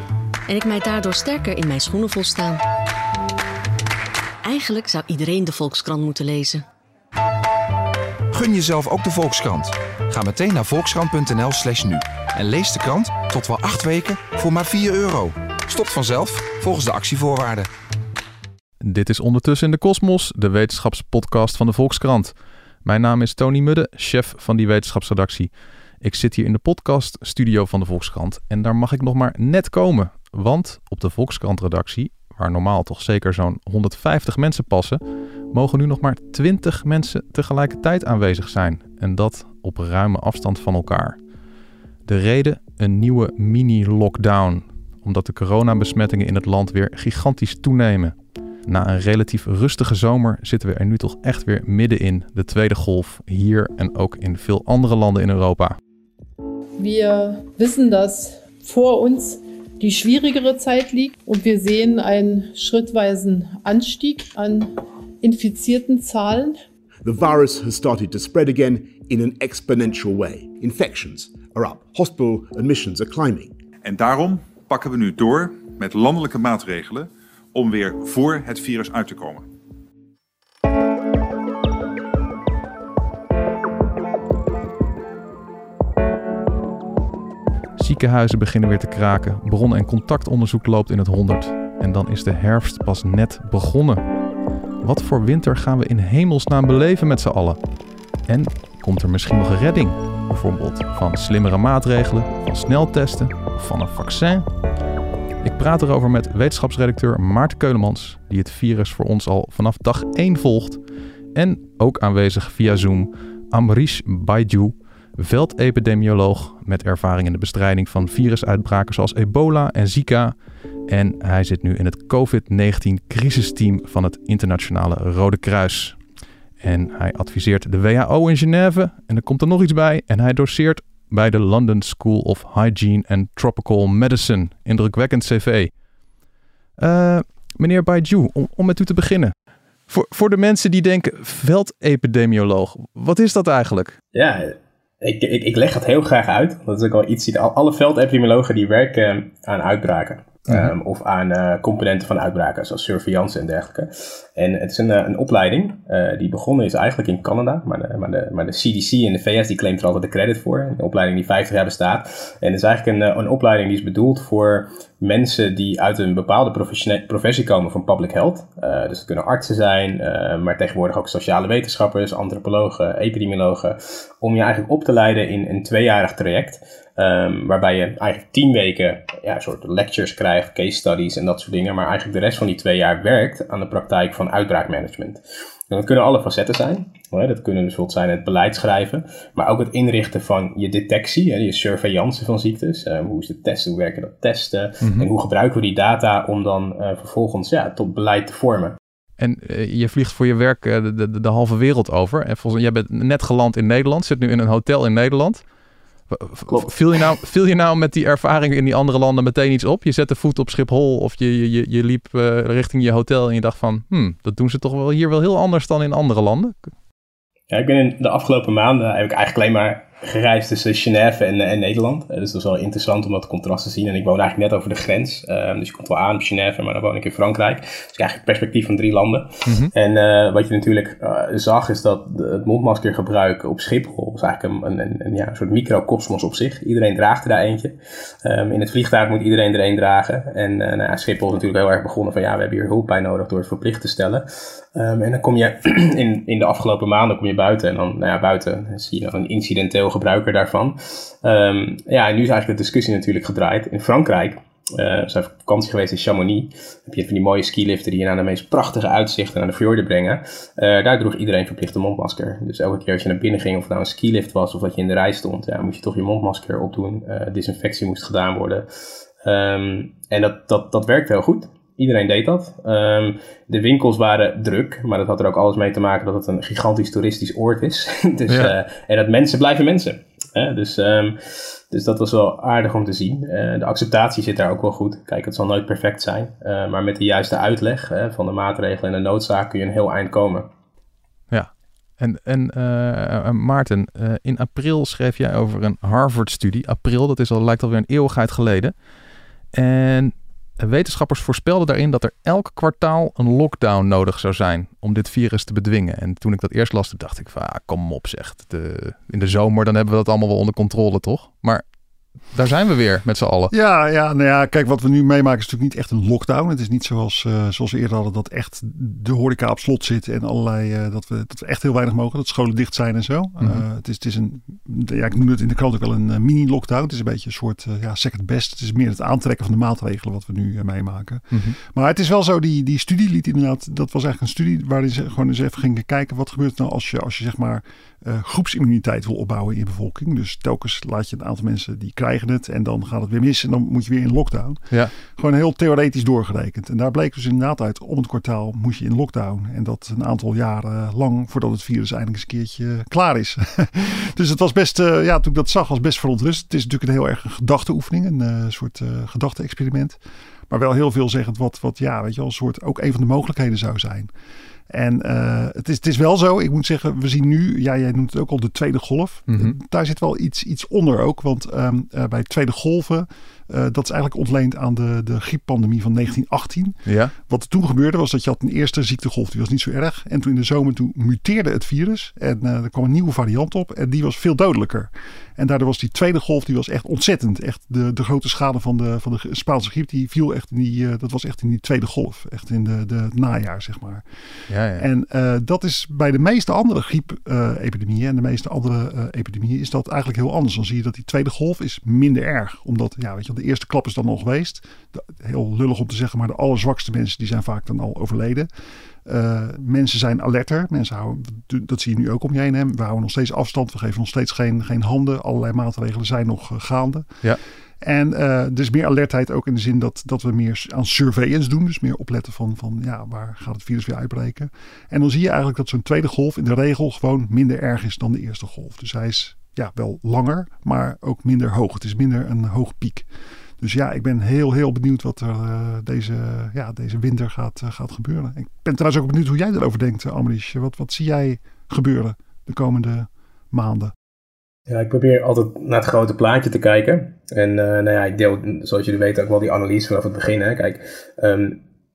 En ik mij daardoor sterker in mijn schoenen voel staan. Eigenlijk zou iedereen de Volkskrant moeten lezen. Gun jezelf ook de Volkskrant. Ga meteen naar volkskrant.nl slash nu. En lees de krant tot wel acht weken voor maar 4 euro. Stopt vanzelf volgens de actievoorwaarden. Dit is Ondertussen in de Kosmos, de wetenschapspodcast van de Volkskrant. Mijn naam is Tony Mudde, chef van die wetenschapsredactie. Ik zit hier in de podcaststudio van de Volkskrant en daar mag ik nog maar net komen. Want op de Volkskrant-redactie, waar normaal toch zeker zo'n 150 mensen passen, mogen nu nog maar 20 mensen tegelijkertijd aanwezig zijn. En dat op ruime afstand van elkaar. De reden? Een nieuwe mini-lockdown. Omdat de coronabesmettingen in het land weer gigantisch toenemen. Na een relatief rustige zomer zitten we er nu toch echt weer middenin, de tweede golf, hier en ook in veel andere landen in Europa. Wir wissen, dass vor uns die schwierigere Zeit liegt und wir sehen einen schrittweisen Anstieg an infizierten Zahlen. The virus has started to spread again in an exponential way. Infections are up, hospital admissions are climbing. En daarom pakken we nu door met landelijke maatregelen om weer voor het virus uit te komen. Ziekenhuizen beginnen weer te kraken, bron- en contactonderzoek loopt in het honderd. En dan is de herfst pas net begonnen. Wat voor winter gaan we in hemelsnaam beleven met z'n allen? En komt er misschien nog redding? Bijvoorbeeld van slimmere maatregelen, van sneltesten of van een vaccin? Ik praat erover met wetenschapsredacteur Maarten Keulemans, die het virus voor ons al vanaf dag 1 volgt. En ook aanwezig via Zoom, Amrish Baiju, veldepidemioloog met ervaring in de bestrijding van virusuitbraken zoals ebola en Zika. En hij zit nu in het COVID-19 crisisteam van het Internationale Rode Kruis. En hij adviseert de WHO in Genève. En er komt er nog iets bij. En hij doseert bij de London School of Hygiene and Tropical Medicine. Indrukwekkend cv. Uh, meneer Baiju, om, om met u te beginnen. Voor, voor de mensen die denken, veldepidemioloog, wat is dat eigenlijk? Ja, ik, ik, ik leg het heel graag uit. Dat is ook al iets, alle veldepidemiologen die werken aan uitbraken. Um, of aan uh, componenten van uitbraken, zoals surveillance en dergelijke. En het is een, uh, een opleiding uh, die begonnen is eigenlijk in Canada, maar de, maar, de, maar de CDC in de VS die claimt er altijd de credit voor. Een opleiding die 50 jaar bestaat. En het is eigenlijk een, een opleiding die is bedoeld voor mensen die uit een bepaalde professie komen van public health. dus het kunnen artsen zijn, maar tegenwoordig ook sociale wetenschappers, antropologen, epidemiologen. Om je eigenlijk op te leiden in een tweejarig traject. Um, waarbij je eigenlijk tien weken ja, soort lectures krijgt, case studies en dat soort dingen. Maar eigenlijk de rest van die twee jaar werkt aan de praktijk van uitbraakmanagement. Dat kunnen alle facetten zijn. Dat kunnen dus bijvoorbeeld zijn het beleid schrijven, maar ook het inrichten van je detectie, je surveillance van ziektes. Uh, hoe is het testen, hoe werken dat testen Mhm. en hoe gebruiken we die data om dan uh, vervolgens ja, tot beleid te vormen. En uh, je vliegt voor je werk de, de, de, halve wereld over. En volgens, jij bent net geland in Nederland, zit nu in een hotel in Nederland. Klopt. Viel je, nou, viel je nou met die ervaring in die andere landen meteen iets op? Je zette voet op Schiphol of je, je, je liep uh, richting je hotel en je dacht van... Hmm, dat doen ze toch wel hier wel heel anders dan in andere landen? Ja, ik ben in de afgelopen maanden heb ik eigenlijk alleen maar gereisd tussen Genève en, en Nederland. Uh, dus dat is wel interessant om dat contrast te zien. En ik woon eigenlijk net over de grens. Uh, dus je komt wel aan op Genève, maar dan woon ik in Frankrijk. Dus eigenlijk het perspectief van drie landen. Mm -hmm. En uh, wat je natuurlijk zag is dat het mondmaskergebruik op Schiphol was eigenlijk een, een, een, ja, een soort microcosmos op zich. Iedereen draagt er daar eentje. Um, in het vliegtuig moet iedereen er één dragen. En nou ja, Schiphol is natuurlijk heel erg begonnen van ja, we hebben hier hulp bij nodig door het verplicht te stellen. Um, en dan kom je in, in de afgelopen maanden kom je buiten en dan nou ja, buiten zie je nog een incidenteel gebruiker daarvan. Um, ja, en nu is eigenlijk de discussie natuurlijk gedraaid. In Frankrijk, uh, we op vakantie geweest in Chamonix, heb je van die mooie skiliften die je naar de meest prachtige uitzichten naar de fjorden brengen. Uh, daar droeg iedereen verplicht een mondmasker. Dus elke keer als je naar binnen ging, of het nou een skilift was of dat je in de rij stond, ja, moest je toch je mondmasker opdoen. Uh, disinfectie moest gedaan worden. Um, en dat, dat, dat werkt heel goed. Iedereen deed dat. Um, de winkels waren druk, maar dat had er ook alles mee te maken dat het een gigantisch toeristisch oord is. dus, Ja. uh, en dat mensen blijven mensen. Dus, um, dus dat was wel aardig om te zien. Uh, de acceptatie zit daar ook wel goed. Kijk, het zal nooit perfect zijn. Uh, maar met de juiste uitleg van de maatregelen en de noodzaak kun je een heel eind komen. Ja. En, en Maarten, in april schreef jij over een Harvard-studie. April, dat is al, lijkt alweer een eeuwigheid geleden. En wetenschappers voorspelden daarin dat er elk kwartaal een lockdown nodig zou zijn om dit virus te bedwingen. En toen ik dat eerst las, dacht ik van, ah, kom op zeg. De, in de zomer dan hebben we dat allemaal wel onder controle, toch? Maar daar zijn we weer met z'n allen. Ja, ja, nou ja, kijk, wat we nu meemaken is natuurlijk niet echt een lockdown. Het is niet zoals, uh, zoals we eerder hadden, dat echt de horeca op slot zit en allerlei, uh, dat, we, dat we echt heel weinig mogen, dat scholen dicht zijn en zo. Mm -hmm. uh, het, is, het is een, ja, ik noem het in de krant ook wel een mini-lockdown. Het is een beetje een soort, ja, second best. Het is meer het aantrekken van de maatregelen wat we nu meemaken. Mm -hmm. Maar het is wel zo, die, die studie liet inderdaad, dat was eigenlijk een studie waarin ze gewoon eens even gingen kijken, wat gebeurt er nou als je, als je zeg maar uh, groepsimmuniteit wil opbouwen in je bevolking. Dus telkens laat je een aantal mensen die krijgen het en dan gaat het weer mis en dan moet je weer in lockdown. Ja. Gewoon heel theoretisch doorgerekend. En daar bleek dus inderdaad uit, om het kwartaal moet je in lockdown. En dat een aantal jaren lang voordat het virus eindelijk eens een keertje klaar is. dus het was best, uh, ja, toen ik dat zag, was best verontrustend. Het is natuurlijk een heel erg een gedachteoefening, een uh, soort gedachte-experiment. Maar wel heel veelzeggend wat, wat ja, weet je wel, een soort ook een van de mogelijkheden zou zijn. En uh, het, is, het is wel zo, ik moet zeggen, we zien nu, ja, jij noemt het ook al de tweede golf. Mhm. Mm -hmm. Daar zit wel iets, iets onder ook, want um, uh, bij tweede golven, uh, dat is eigenlijk ontleend aan de, de grieppandemie van 1918. Ja. Wat er toen gebeurde was dat je had een eerste ziektegolf, die was niet zo erg. En toen in de zomer toen muteerde het virus en er kwam een nieuwe variant op en die was veel dodelijker. En daardoor was die tweede golf, die was echt ontzettend. Echt de, de grote schade van de, van de Spaanse griep, die viel echt in die, dat was echt in die tweede golf. Echt in de, de najaar, zeg maar. Ja, ja. En dat is bij de meeste andere griepepidemieën en de meeste andere epidemieën is dat eigenlijk heel anders. Dan zie je dat die tweede golf is minder erg. Omdat, ja, weet je, de eerste klap is dan al geweest. De, heel lullig om te zeggen, maar de allerzwakste mensen die zijn vaak dan al overleden. Uh, mensen zijn alerter. Mensen houden, dat zie je nu ook om je heen. Hè. We houden nog steeds afstand. We geven nog steeds geen, geen handen. Allerlei maatregelen zijn nog uh, gaande. Ja. En uh, is meer alertheid ook in de zin dat, dat we meer aan surveillance doen. Dus meer opletten van, van ja, waar gaat het virus weer uitbreken. En dan zie je eigenlijk dat zo'n tweede golf in de regel gewoon minder erg is dan de eerste golf. Dus hij is ja, wel langer, maar ook minder hoog. Het is minder een hoge piek. Dus ja, ik ben heel, heel benieuwd wat er uh, deze, ja, deze winter gaat, uh, gaat gebeuren. Ik ben trouwens ook benieuwd hoe jij erover denkt, Amrish. Wat, wat zie jij gebeuren de komende maanden? Ja, ik probeer altijd naar het grote plaatje te kijken. En nou ja, ik deel, zoals jullie weten, ook wel die analyse vanaf het begin. Hè. Kijk, um,